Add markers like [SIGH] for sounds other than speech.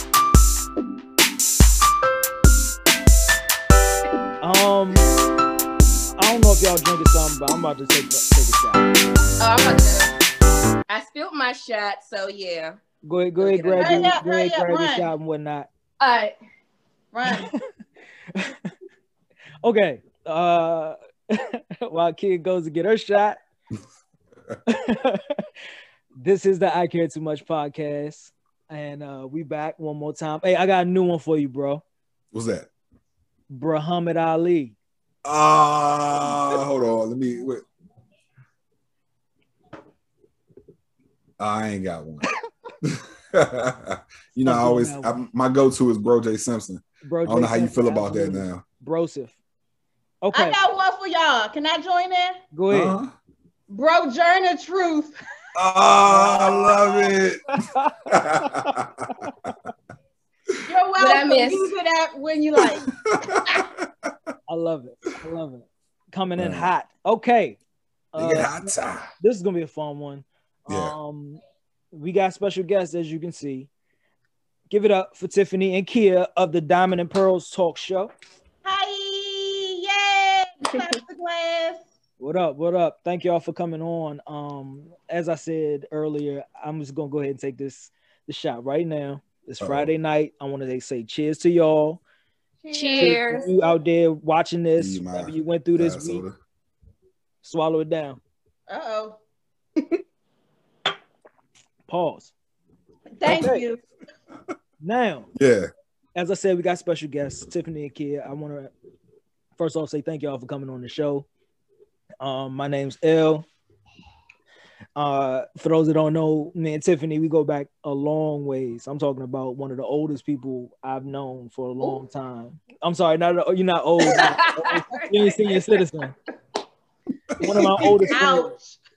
Um, I don't know if y'all drinking something, but I'm about to take, take a shot. Oh, I'm about to. Oh, I spilled my shot, so yeah. Go ahead, go ahead, Hurry grab your, up, go ahead, hurry up, grab your run. shot and whatnot. All right. Run. Okay. Uh, [LAUGHS] while Kid goes to get her shot. [LAUGHS] this is the I Care Too Much podcast, and uh, we back one more time. Hey, I got a new one for you, bro. What's that? Muhammad Ali. Ah, hold on. Let me. Wait. I ain't got one. [LAUGHS] you know, I always I, my go-to is Bro J Simpson. Bro, I don't know Jay how you Simpson, feel about that absolutely. now. Broseph. I Okay, got one for y'all. Can I join in? go ahead. Huh? Bro, Journey Truth. [LAUGHS] Oh, [LAUGHS] I You're What I welcome. miss? Use it out when you like. love it. I love it. I love it. Coming in Right. hot. Okay. [LAUGHS] They get Uh, hot. This is gonna be a fun one. Yeah. Um, we got special guests as you can see. Give it up for Tiffany and Kia of the Diamond and Pearls Talk Show. [LAUGHS] Hi, yay! Clap the glass. What up? What up? Thank y'all for coming on. Um, as I said earlier, I'm just gonna go ahead and take this the shot right now. It's Uh-oh. Friday night. I want to say cheers to y'all. [LAUGHS] Cheers. to you out there watching this. Be my Whatever you went through this Nah, week, soda. swallow it down. Uh oh. Pause. Thank Okay. you. Now, Yeah. as I said, we got special guests, Tiffany and Kia. I want to first off say thank y'all for coming on the show. Um, my name's L. Uh, for those that don't know, me and Tiffany, we go back a long ways. I'm talking about one of the oldest people I've known for a long time. I'm sorry, not you're not old. you ain't senior citizen. One of my oldest friends.